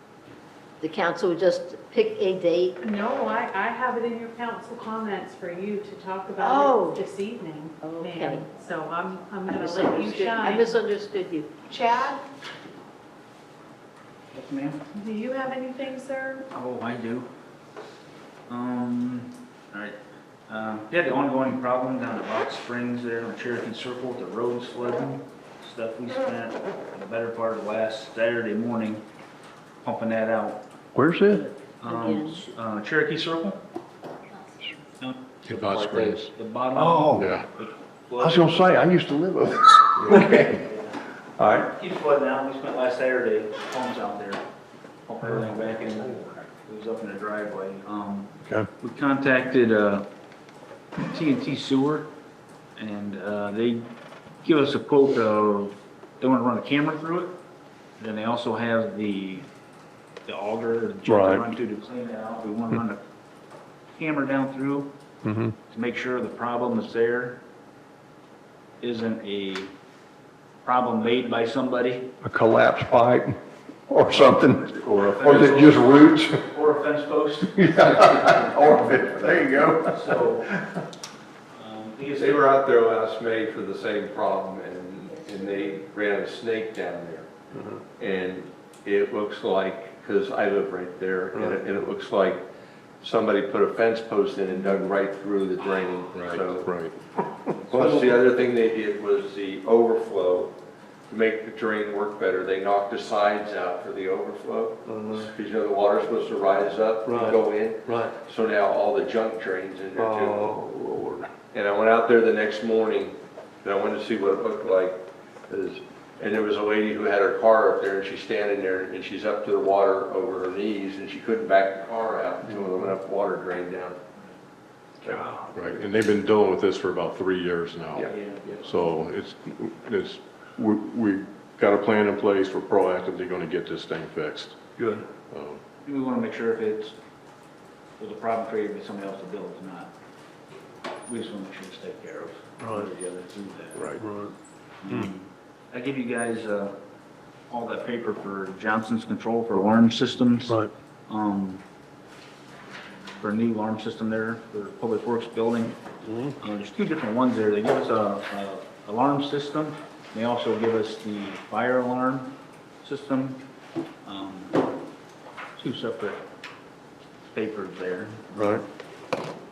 the council would just pick a date? No, I, I have it in your council comments for you to talk Oh. about it this evening, Okay. ma'am, so I'm, I'm I gonna let you misunderstood. I shine. misunderstood you. Chad, Yes, ma'am. do you have anything, sir? Oh, I do. Um, all right. Um, we had the ongoing problem down at Rock Springs there on Cherokee Circle, the roads flooding. Stuff we spent the better part of last Saturday morning pumping that out. Where's it? Um, Again. uh, Cherokee Circle, Hot Springs. the bottom. Oh, Yeah, I was gonna say, I used to live over there. Okay. All right, Keeps flooding out. We spent last Saturday, homes out there, pumping everything back in. It was up in the driveway. Um, okay. We contacted uh, TNT Sewer, and uh, they give us a quote of, they want to run a camera through it. Then they also have the, the auger, the jet to Right. run to to clean it out. We want to run a camera down through Mm-hmm. to make sure the problem that's there isn't a problem made by somebody a collapsed pipe or something, or a or is it just roots? or a fence post. Or, there you go. So, um, I think it's- They were out there last May for the same problem, and, and they ran a snake down there. And it looks like, because I live right there, and it, and it looks like somebody put a fence post in and dug right through the drain. So- Right. Plus, the other thing they did was the overflow, to make the drain work better, they knocked the sides out for the overflow. Because you know, the water's supposed to rise up and Mm-hmm. Right. go in, Right. so now all the junk drains in there too. Oh, Lord. And I went out there the next morning, and I wanted to see what it looked like, 'cause- and there was a lady who had her car up there, and she's standing there, and she's up to the water over her knees, and she couldn't back the car out until enough water drained down. Right, and they've been dealing with this for about three years now. Yeah. So it's, it's, we, we got a plan in place, we're proactively gonna get this thing fixed. Good. Um, We want to make sure if it's, was a problem created by somebody else to build, it's not. We just want to make sure it's taken care of. Right. Or the other through that. Right, Right. Um, I give you guys, uh, all that paper for Johnson's Control for alarm systems. Right. Um, for a new alarm system there for the Public Works Building. Uh, there's two different ones there. They give us a, a alarm system. They also give us the fire alarm system. Um, two separate papers there. Right.